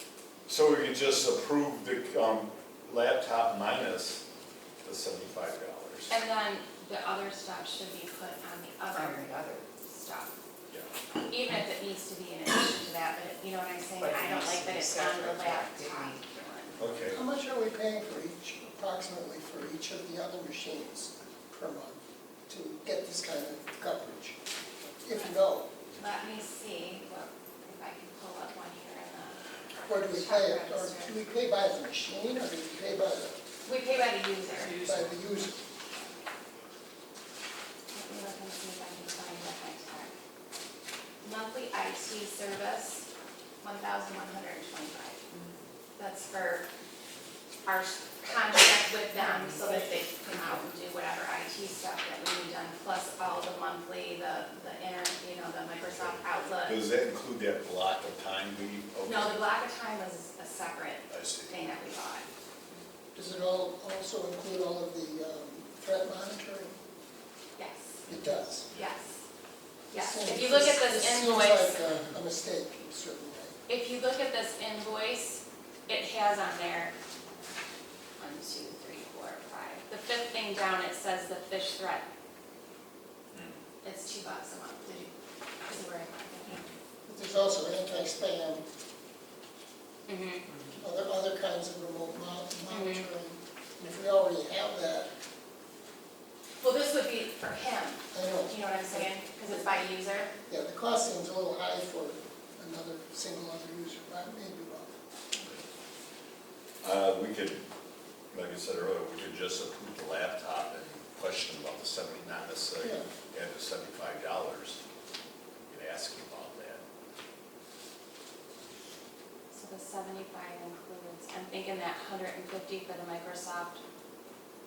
So we could just approve the um, laptop minus the seventy-five dollars. And then the other stuff should be put on the On other the other. stuff. Yeah. Even if it needs to be in addition to that, but you know what I'm saying? But it I don't needs to like that be it's on the separate, yeah, it laptop. needs Okay, How much are we paying for each, approximately for each of the other machines per month to get this kind of coverage? If you know, Let me see what, if I can pull up one here uh, in the, where do we pay it? Or do we pay by the machine or do we pay by the, we pay by the user. Let me by the user? look and see if I can find what I typed. Monthly IT service, one thousand one hundred and twenty-five. That's for our s- contract with them, so that they can come out and do whatever IT stuff that we need done, plus all the monthly, the, the inter, you know, the Microsoft Outlook. does that include that block of time we? No, the block of time was a separate I see. thing that we bought. Does it all, also include all of the um, threat monitoring? Yes, It does. yes, yes. So If you look at this invoice, Seems like a- a mistake in a certain way. If you look at this invoice, it has on there, one, two, three, four, five. The fifth thing down, it says the fish threat. It's two bucks a month, did you? Is it where I But there's also anti-spam, marked it? other, other kinds of remote mon- monitoring. And if we already have that, Well, this would be for him, I know, you know what I'm saying? Because it's by user. yeah, the cost seems a little high for another, single other user, but I may be wrong. Uh, we could, like I said earlier, we could just approve the laptop and question about the seventy-nine, the six, Yeah. and the seventy-five dollars. You could ask him about that. So the seventy-five includes, I'm thinking that hundred and fifty for the Microsoft.